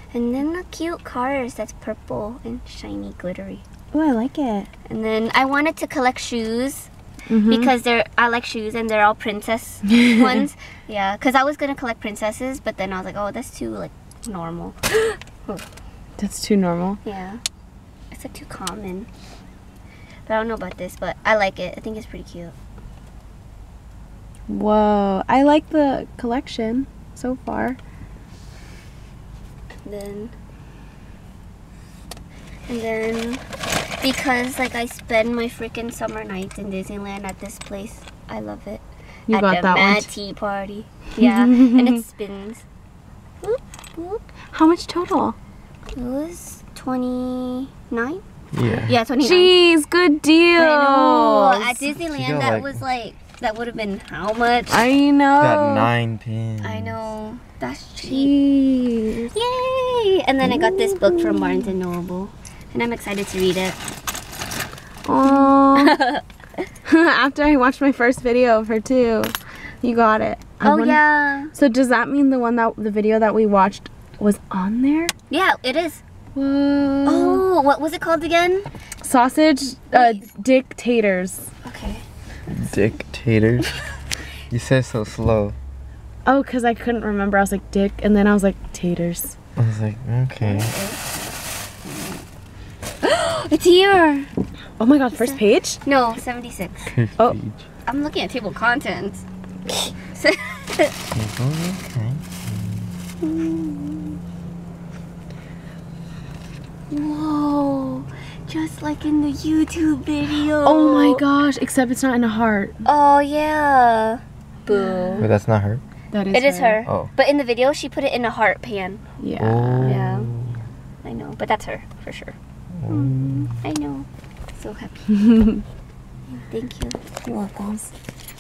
And then the cute cars that's purple and shiny glittery. Oh, I like it. And then I wanted to collect shoes Mm-hmm. because they're I like shoes and they're all princess ones. Yeah, because I was gonna collect princesses, but then I was like, oh, that's too like normal. That's too normal. Yeah, it's like too common. But I don't know about this, but I like it. I think it's pretty cute. Whoa. I like the collection so far. then and then because like I spend my freaking summer nights in Disneyland at this place, I love it. You at got the that one. Mad Tea Party. Yeah, and it spins. Whoop, whoop. How much total? It was twenty nine. Yeah. Yeah, twenty nine. Jeez, good deal. I know. At Disneyland, got, that like- was like that would have been how much? I know. Got nine pins. I know. That's cheap. Jeez. Yay! And then I got this book from Barnes and Noble, and I'm excited to read it. Oh. After I watched my first video of her too, you got it. I oh wonder- yeah, So does that mean the one that the video that we watched was on there? yeah, it is. Whoa. Oh, what was it called again? Sausage uh, dictators. Okay. Dictators. you said so slow. Oh, cause I couldn't remember. I was like dick, and then I was like taters. I was like, okay. It's here. Oh my god, first page. No, 76. Oh. I'm looking at table of contents. Whoa, just like in the YouTube video. Oh my gosh! Except it's not in a heart. Oh yeah. Boo. But that's not her. That is. It is her. Oh. But in the video, she put it in a heart pan. Yeah. Oh. Yeah. I know, but that's her for sure. Mm, I know. So happy. Thank you. You're welcome.